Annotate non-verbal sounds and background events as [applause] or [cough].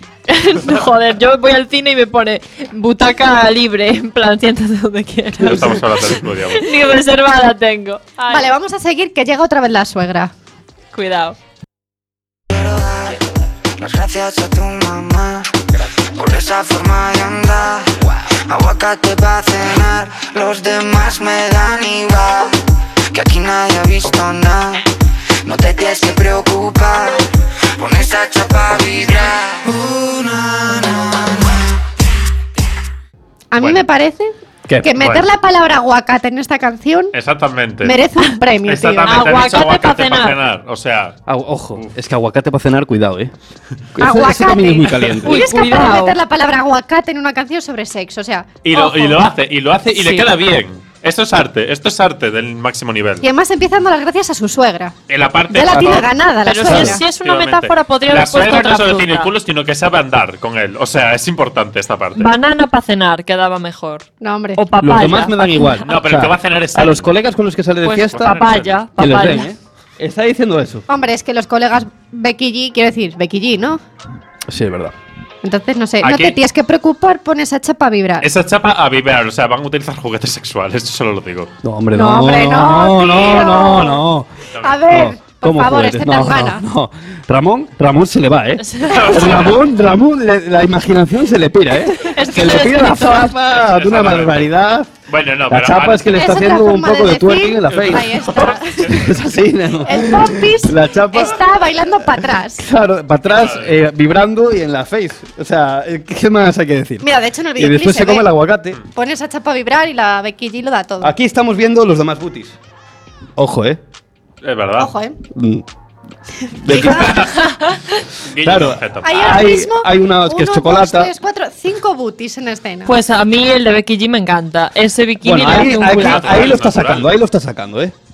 No, joder, yo voy al cine y me pone butaca libre, en plan, siéntate donde No quieras. estamos hablando del estudio. Ni reservada tengo. Ay, Vale, vamos a seguir que llega otra vez la suegra. Cuidado. Las gracias a tu mamá por esa forma de andar. Aguacate pa' cenar, los demás me dan igual. Que aquí nadie ha visto nada, no te tienes que preocupar. Pon esa chapa a vibrar. Uh, na, na, na. A mí Bueno. me parece ¿Qué? que meter Bueno. Este. la palabra aguacate en esta canción Exactamente. [laughs] merece un premio, tío. Exactamente. ha dicho Aguacate pa' pa' cenar. O sea, Ah, ojo, es que aguacate para cenar, cuidado, [laughs] eh. Eso- Aguacate. Eso también es muy caliente. Uy, Uy, es capaz de cuidado. meter la palabra aguacate en una canción sobre sexo, o sea. y lo, Ojo. y lo hace, y lo hace, y le Sí. queda bien. Esto es arte, esto es arte del máximo nivel. Y además empieza dando las gracias a su suegra. En la parte Ya la tiene Claro. ganada la Pero suegra. si es una Efectivamente. metáfora, podría La haber puesto suegra no otra solo fruta. tiene el culo, sino que sabe andar con él. O sea, es importante esta parte. Banana para cenar quedaba mejor. No, hombre. O papaya. Los demás me dan igual. No, pero el que va a cenar es A él. los colegas con los que sale de Pues fiesta, papaya, que los papaya. den, eh. Está diciendo eso. Hombre, es que los colegas Becky G, quiero decir, Becky G, ¿no? Sí, es verdad. Entonces, no sé, no Aquí- te tienes que preocupar, pon esa chapa a vibrar. Esa chapa a vibrar, o sea, van a utilizar juguetes sexuales, [laughs] esto solo lo [laughs] digo. No, hombre, No, no. hombre, no, no, no, tío. no, no. A No, ver, por ¿cómo favor, juguetes? este no, Tangana. no, no. Ramón, Ramón se le va, eh. Ramón, Ramón, le- la imaginación se le [laughs] pira, eh. Es que se le lo he pira la escrito. zapa de una barbaridad. Bueno, no, La pero chapa ahora- es que le Es está otra haciendo un forma poco de de, decir- twerking en la Ahí face. está. [laughs] Es así, ¿no? El Pompis La chapa- está bailando para atrás. Claro, para atrás, eh, vibrando y en la face. O sea, eh, ¿qué más hay que decir? Mira, de hecho, en el y videoclip después se se come ve. Mm. el aguacate. Pon esa chapa a vibrar y la Becky G lo da todo. Aquí estamos viendo los demás booties. Ojo, ¿eh? Es verdad. Ojo, ¿eh? [laughs] Mm. Guille, Claro. objeto. Hay ahora Hay- mismo hay una que es uno, chocolata. Dos, tres, cuatro, cinco booties en escena. Pues a mí el de Becky G me encanta. Ese bikini Bueno, le ahí, hace un ahí- culazo. ahí lo está Natural. sacando, ahí lo está sacando, ¿eh?